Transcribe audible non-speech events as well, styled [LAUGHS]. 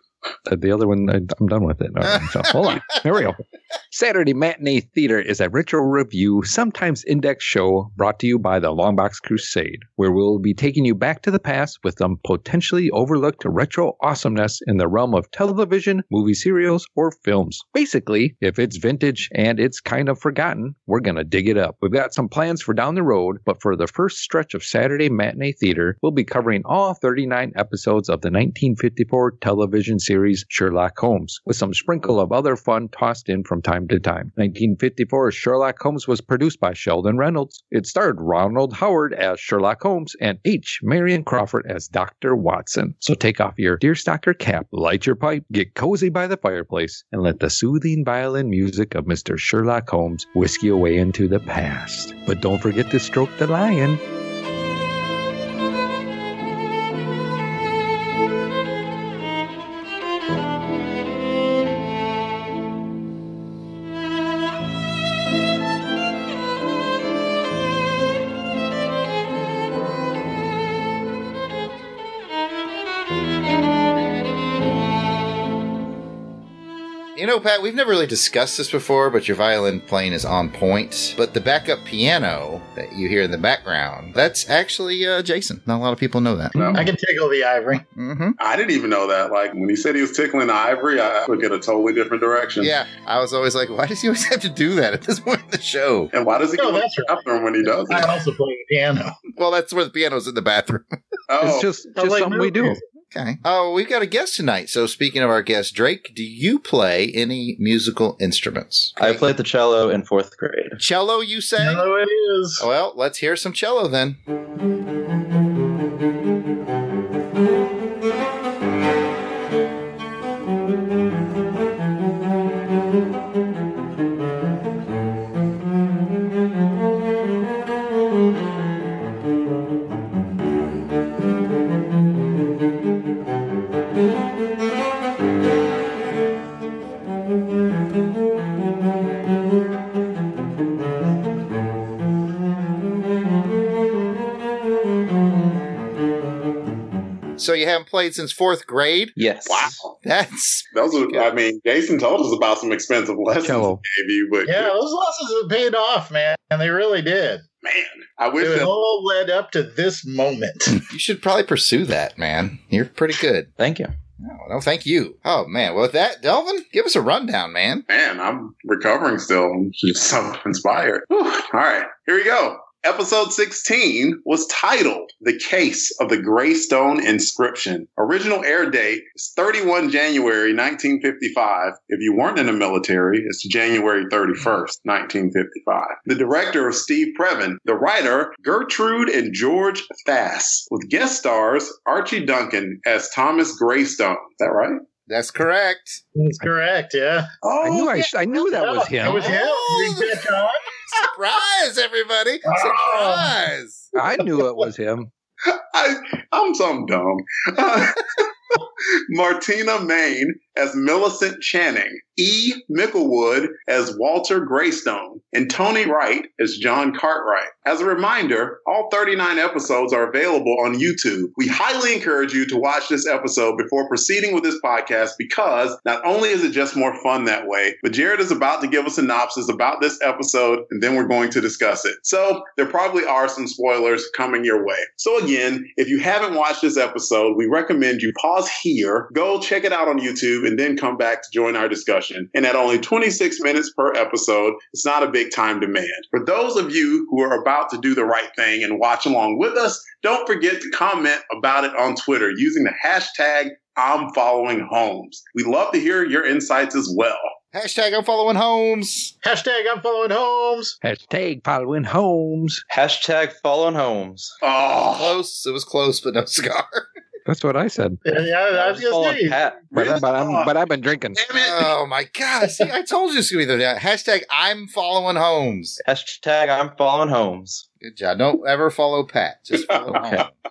Uh, The other one, I- I'm done with it. All right, so, hold on. Here we go. Saturday Matinee Theater is a retro review, sometimes index show brought to you by the Longbox Crusade, where we'll be taking you back to the past with some potentially overlooked retro awesomeness in the realm of television, movie serials, or films. Basically, if it's vintage and it's kind of forgotten, we're going to dig it up. We've got some plans for down the road, but for the first stretch of Saturday Matinee Theater, we'll be covering all 39 episodes of the 1954 television series Sherlock Holmes, with some sprinkle of other fun tossed in from time to time. 1954 Sherlock Holmes was produced by Sheldon Reynolds. It starred Ronald Howard as Sherlock Holmes and H. Marion Crawford as Dr. Watson. So take off your deerstalker cap, light your pipe, get cozy by the fireplace, and let the soothing violin music of Mr. Sherlock Holmes whisk you away into the past. But don't forget to stroke the lion. you know, Pat, we've never really discussed this before, but your violin playing is on point. But the backup piano that you hear in the background, that's actually uh, Jason. Not a lot of people know that. No. I can tickle the ivory. hmm I didn't even know that. Like when he said he was tickling the ivory, I I took it a totally different direction. Yeah, I was always like, why does he always [LAUGHS] have to do that at this point in the show? And why does he No, go to that's the bathroom when he does I it? also play the piano. Well, that's where the piano's in the bathroom. [LAUGHS] Oh, It's just, I just like something we do. movies. Okay. Oh, we've got a guest tonight. So, speaking of our guest, Drake, do you play any musical instruments? I played the cello in fourth grade. Cello, you say? Hello, it is. Well, let's hear some cello then. So, you haven't played since fourth grade? [LAUGHS] Yes. wow. That's Those are, I mean, Jason told us about some expensive lessons Cello. he gave you, but Yeah, those losses have paid off, man. And they really did. man, I wish It that all led up to this moment. you should probably pursue that, man. You're pretty good. Thank you. No, no, thank you. Oh man, well, with that, Delvin, give us a rundown, man. Man, I'm recovering still. I'm just [LAUGHS] so inspired. Whew. All right, here we go. Episode 16 was titled The Case of the Greystone Inscription. Original air date is 31 January 1955. If you weren't in the military, it's January 31st, 1955. The director was Steve Previn, the writer Gertrude and George Fass, with guest stars Archie Duncan as Thomas Greystone. Is that right? That's correct. That's correct, yeah. Oh, I knew I, sh- I knew that was That [LAUGHS] him. was him. You bet, John. Surprise, [LAUGHS] everybody! Ah. Surprise! I knew it was him. I, I'm some dumb. Uh, [LAUGHS] Martina Main as Millicent Channing, E. Micklewood as Walter Greystone, and Tony Wright as John Cartwright. As a reminder, all 39 episodes are available on YouTube. We highly encourage you to watch this episode before proceeding with this podcast because not only is it just more fun that way, but Jared is about to give a synopsis about this episode and then we're going to discuss it. So there probably are some spoilers coming your way. So again, if you haven't watched this episode, we recommend you pause here, go check it out on YouTube, and then come back to join our discussion. And at only 26 minutes per episode, it's not a big time demand. For those of you who are about to do the right thing and watch along with us, don't forget to comment about it on Twitter using the hashtag I'm following Holmes. We love to hear your insights as well. Hashtag I'm following Holmes. Hashtag I'm following Holmes. Hashtag following Holmes. Hashtag following Holmes. Oh, Close. It was close, but no cigar. That's what I said. Yeah, I was gonna Following say. Pat. But, I- but, I'm, but I've been drinking. damn it. oh my god! See, I told you it's gonna be the uh, hashtag I'm following Holmes. Hashtag I'm following Holmes. Good job. Don't ever follow Pat. [LAUGHS] Just follow Okay.